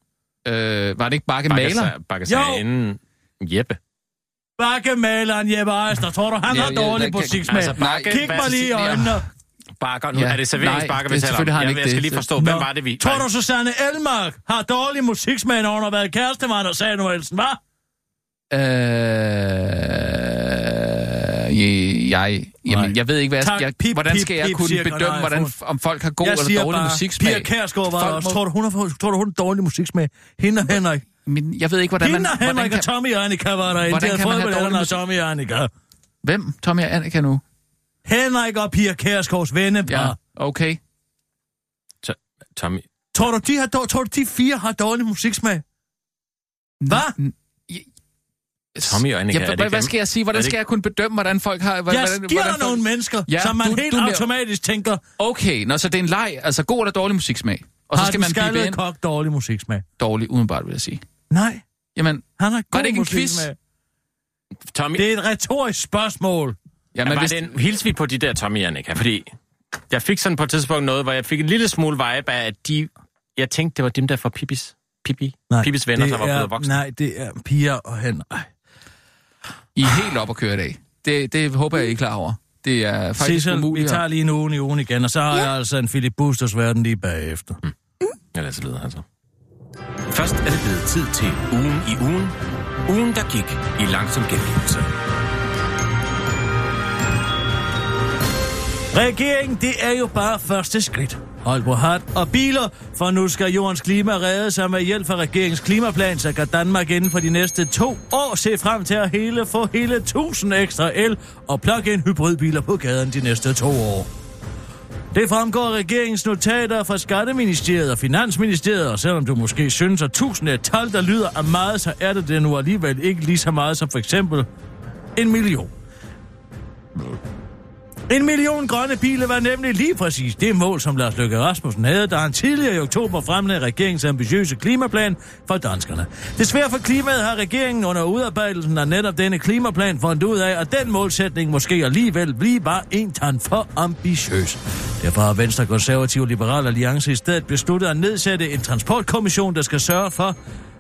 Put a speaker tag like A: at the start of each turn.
A: Øh, var det ikke Bakke
B: Bakker
A: Maler?
B: sig- Bakker
C: Jo.
B: sig inden Jeppe.
C: Bakkemaleren Jeppe Eisen, tror du, han
A: Ja,
C: har
A: ja,
C: dårlig
A: der kan-
C: musiksmag?
B: altså, Bakke-
C: Kig mig lige i øjnene.
B: Bakker nu.
A: Ja.
B: Ja. Er det serveringsbakker,
A: Nej,
B: vi
A: det-
B: taler om?
A: selvfølgelig har han
B: Jeg,
A: ikke
B: jeg skal
A: det.
B: lige forstå, hvad
C: Nå.
B: var det, vi...
C: Tror du, Susanne Elmark har dårlig musiksmag, når hun har været kæreste med Anders Samuelsen, hva'?
A: Øh, je- jeg,
C: Nej.
A: jamen, jeg ved ikke, hvad jeg,
C: Tak.
A: jeg,
C: Pip,
A: hvordan
C: pip,
A: skal jeg
C: pip,
A: kunne
C: siger Conrad
A: bedømme, hvordan,
C: Frost.
A: om folk har god
C: jeg
A: eller
C: siger
A: dårlig
C: bare,
A: musiksmag?
C: Pia Kærsgaard var
A: Folk
C: der også.
A: må-
C: Tror du, hun har fået, tror du, hun har dårlig musiksmag? Hende og Henrik.
A: Men jeg ved ikke, hvordan
C: Hende
A: man...
C: og Henrik
A: Hvordan
C: og Tommy og Annika var der.
A: Hvordan
C: Hvordan
A: kan man have
C: kan
A: dårlig
C: man og
A: musik-
C: Tommy og Annika.
A: hvem? Tommy og Annika nu?
C: Henrik og Pia Kærsgaards vennepar.
A: Ja, okay.
B: To- Tommy...
C: Tror du, de har dår, tror du, de fire har dårlig musiksmag? Hvad?
B: Tommy og Annika,
A: ja,
B: er det
A: hvad,
B: ikke
A: hvad
B: dem?
A: skal jeg sige?
B: Er
A: Hvordan
B: det
A: skal jeg kunne bedømme, hvordan folk har... Hvordan,
C: Jeg
A: hvordan,
C: giver dig
A: folk-
C: nogle mennesker,
A: Ja,
C: som man
A: du-
C: helt
A: du bliver-
C: automatisk tænker,
A: Okay, nå, så det er en leg. Altså, god eller dårlig musiksmag? Og så
C: har
A: skal
C: den
A: man blive
C: skaldede
A: en
C: kok dårlig musiksmag?
A: dårlig, udenbart, vil jeg sige.
C: Nej,
A: Jamen,
C: han har god
A: det ikke en quiz?
C: musiksmag.
B: Tommy...
C: Det er et retorisk spørgsmål.
B: Ja,
A: jamen
B: var
A: hvis,
B: det en hilsvig på de der Tommy og Annika? Fordi jeg fik sådan på et tidspunkt noget, hvor jeg fik en lille smule vibe af, at de... Jeg tænkte, det var dem der fra Pipis. Pippi. Pippis venner,
C: det
B: der var
C: er-
B: blevet voksne.
C: Nej, det er Pia og Henrik.
A: I er helt op at køre i dag. Det, det håber jeg, I er klar over. Det er faktisk
C: Cecil, vi
A: umuligt. at-
C: tager lige en ugen i ugen igen, og så har jeg altså en Philip Busters verden lige bagefter.
B: Jeg læser videre, altså. Først er det blevet tid til ugen i ugen. Ugen, der gik i langsom gengivelse.
C: Regeringen, det er jo bare første skridt. Hold på hat og biler, for nu skal jordens klima reddes sig med hjælp fra regeringens klimaplan, så kan Danmark inden for de næste to år se frem til at hele få hele 1000 ekstra el- og plug-in hybridbiler på gaden de næste to år. Det fremgår af regeringens notater fra Skatteministeriet og Finansministeriet, og selvom du måske synes, at 1000 er et tal, der lyder af meget, så er det det nu alligevel ikke lige så meget som for eksempel en million. En million grønne biler var nemlig lige præcis det mål, som Lars Løkke Rasmussen havde, da han tidligere i oktober fremlagde regeringens ambitiøse klimaplan for danskerne. Desværre for klimaet har regeringen under udarbejdelsen af netop denne klimaplan fundet ud af, at den målsætning måske alligevel bliver bare en tand for ambitiøs. Derfor har Venstre Konservativ og Liberal Alliance i stedet besluttet at nedsætte en transportkommission, der skal sørge for,